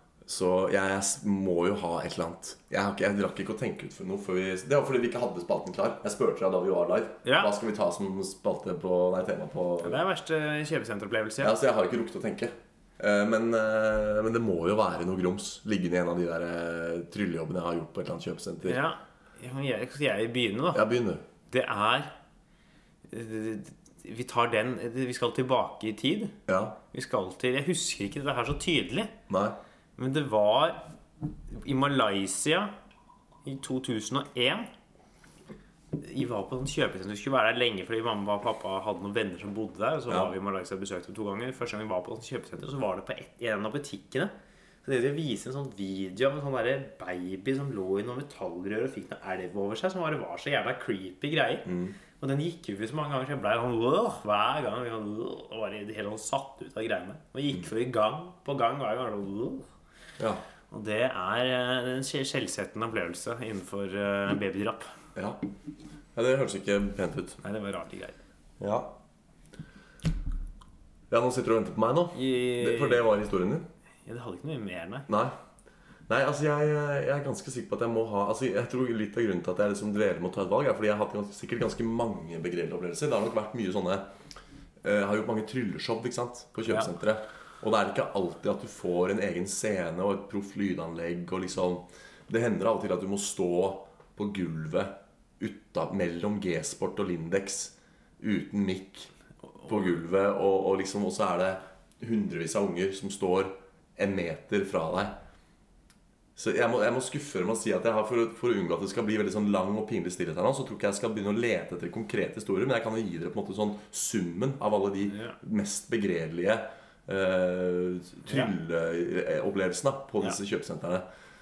Så jeg s- må jo ha et eller annet. Jeg, har ikke, jeg rakk ikke å tenke ut for noe. For vi, det var fordi vi ikke hadde spalten klar. Jeg spurte deg da vi var live. Ja. Hva skal vi ta som spalte på Nei, tema på Det er verste kjøpesenteropplevelse. ja, Så jeg har ikke rukket å tenke. Eh, Men, eh, men det må jo være noe grums liggende i en av de der eh, tryllejobbene jeg har gjort på et eller annet kjøpesenter. Ja, Ja, jeg, skal jeg begynne, da? begynn du. Det er Vi tar den Vi skal tilbake i tid. Ja. Vi skal til Jeg husker ikke det her så tydelig, Nei. men det var i Malaysia i 2001. Vi var på sånn kjøpesenter. Vi skulle være der lenge fordi mamma og pappa hadde noen venner som bodde der. Og så Ja. var vi i Malaysia og besøkte dem to ganger. Første gang vi var på sånn kjøpesenter, så var det på et, i en av butikkene. Så det de vise en sånn video av en sånn der baby som lå i noen metallrør og fikk noe elv over seg, som bare var så jævla creepy greier. Og den gikk jo ut så mange ganger, så jeg ble sånn «Åh», hver gang. jeg var, «Åh», Og var helt sånn satt ut av greiene. Og gikk for gang på gang hver gang. sånn, «Åh». Ja. Og det er eh, en skje- skjellsettende opplevelse innenfor eh, babydrap. ja. ja det hørtes ikke pent ut. Nei, det var rart de greier. Ja. Ja, nå sitter du og venter på meg nå. Det- For det var historien din? Ja, det hadde ikke noe mer, nei. Nei. Nei, altså jeg, jeg er ganske sikker på at jeg må ha Altså jeg tror Litt av grunnen til at jeg liksom dveler med å ta et valg, er fordi jeg har hatt ganske, sikkert ganske mange begredelige opplevelser. Det har nok vært mye sånne eh, Jeg har gjort mange trylleshow ikke sant, på kjøpesenteret. Og det er ikke alltid at du får en egen scene og et proft lydanlegg. Og liksom, det hender av og til at du må stå på gulvet uta, mellom G-sport og Lindex uten mikk på gulvet, og, og liksom, og så er det hundrevis av unger som står en meter fra deg. Så jeg må, jeg må skuffe dem og si at jeg har, for, å- for å unngå at det skal bli veldig sånn lang og pinlig stillhet her nå, så tror ikke jeg skal begynne å lete etter konkrete historier, men jeg kan jo gi dere på en måte sånn summen av alle de Ja. mest begredelige eh, trylleopplevelsene på disse kjøpesentrene,